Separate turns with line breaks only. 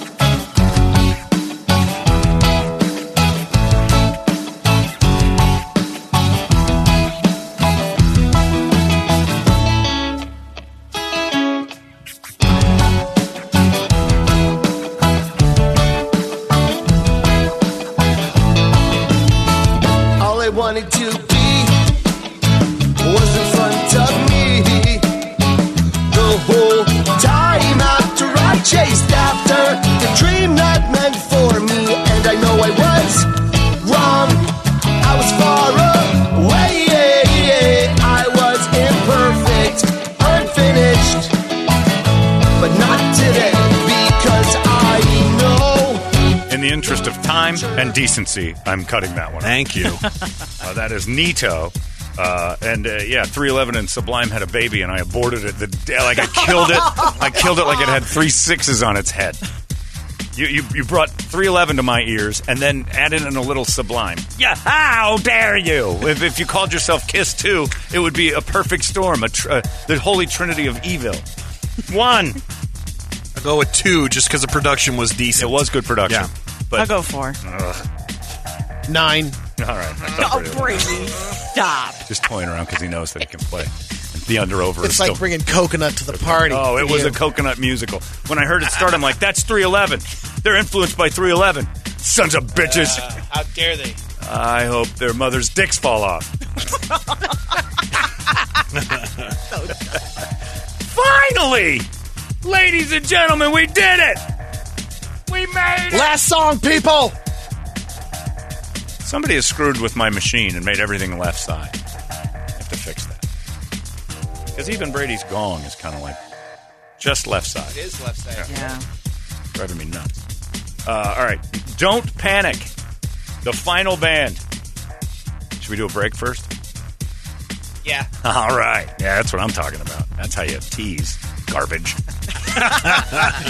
All I wanted to be was in front of me. The whole time after I chased after the dream not meant for me, and I know I was wrong. I was far away. I was imperfect, unfinished, but not today because I know.
In the interest of time and decency, I'm cutting that one. Thank you. uh, that is Nito. Uh, and uh, yeah, 311 and Sublime had a baby, and I aborted it. The day, like I killed it. I killed it like it had three sixes on its head. You, you, you brought 311 to my ears and then added in a little Sublime. Yeah, how dare you? If, if you called yourself Kiss 2, it would be a perfect storm, a tr- uh, the holy trinity of evil. One.
I'll go with two just because the production was decent. It
was good production. But,
I'll go four.
Nine.
All right. I thought
Oh,
Brady would-
Brady, stop.
just toying around because he knows that he can play. The under over
It's
is
like
still.
bringing coconut to the party.
Oh, it was
You.
a coconut musical. When I heard it start, I'm like, "That's 311. They're influenced by 311. Sons of bitches.
Uh, how dare they?
I hope their mother's dicks fall off." Finally, ladies and gentlemen, we did it. We made it.
Last song, people.
Somebody has screwed with my machine and made everything left side. I have to fix that. Because even Brady's gong is kind of like just left side.
It is left side.
Yeah.
Driving me nuts. Uh, all right. Don't panic. The final band. Should we do a break first?
Yeah.
All right. Yeah, that's what I'm talking about. That's how you tease garbage.